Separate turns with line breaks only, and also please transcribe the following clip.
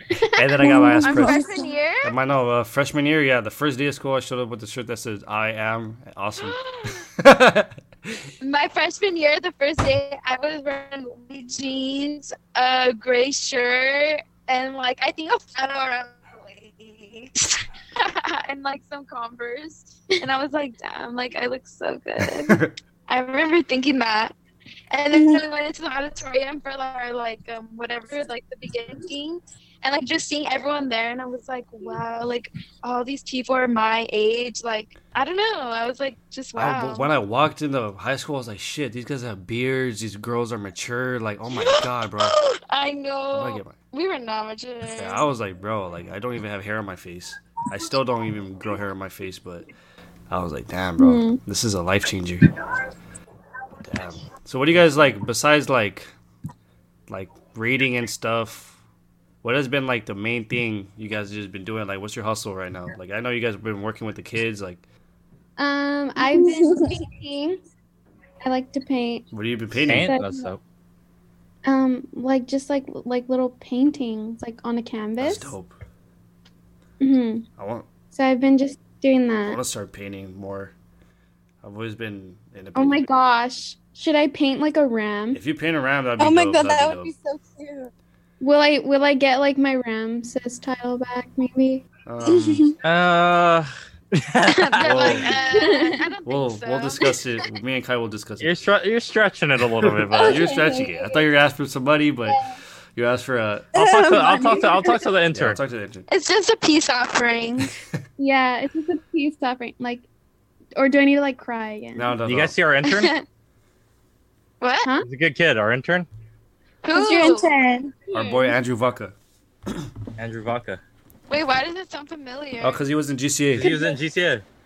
and then I got my ass
I'm
pressed.
freshman year.
Am I know uh, freshman year? Yeah, the first day of school, I showed up with a shirt that says "I am awesome."
My freshman year, the first day, I was wearing white jeans, a gray shirt, and like I think a flannel around the waist, and like some Converse. And I was like, damn, like I look so good. I remember thinking that. And then we went into the auditorium for like, our, like um, whatever, like the beginning thing, and like just seeing everyone there, and I was like, wow, like all these people are my age. Like I don't know, I was like, just
I-
wow.
when I walked into high school, I was like, "Shit, these guys have beards. These girls are mature." Like, oh my god, bro.
I
I'm gonna
know.
get my-
We were not mature.
Yeah, I was like, bro, like I don't even have hair on my face. I still don't even grow hair on my face, but I was like, damn, bro,
Mm-hmm.
this is a life changer. Damn. So, what do you guys like besides like, like reading and stuff? What has been like the main thing you guys just been doing? Like, what's your hustle right now? Like, I know you guys have been working with the kids. Like,
Um, I've been painting. I like to paint.
what have you been painting?
That's dope.
Um, like just like like little paintings, like on a
That's
canvas.
dope.
hmm
I want,
So I've been just doing
I
that.
want to start painting more. I've always been in a
Oh my gosh, should I paint like a ram?
If you paint a ram, that'd be
Oh my
dope,
god,
that'd
that would
dope.
be so cute.
Will I will I get like my ram says tile back maybe?
Um,
Uh,
They're like,
Whoa.
uh, I don't
we'll
think so.
we'll discuss it. Me and Kai will discuss
you're
it.
stre- you're stretching it a little bit,
Uh,
but
you're stretching it. I thought you were asking for some money, but you asked for a.
I'll talk to I'll talk to I'll talk to
Yeah,
the
I'll
intern.
talk to the intern.
It's just a peace offering.
Yeah, it's just a piece suffering. Like, or do I need to like cry again?
No, no,
You
no.
guys see our intern?
what?
He's a good kid. Our intern,
Who's
Who?
your intern?
Our boy Andrew Vaca.
Andrew Vaca.
Wait, why does it sound familiar?
Oh, because he was in
He
GCA.
was in GCA.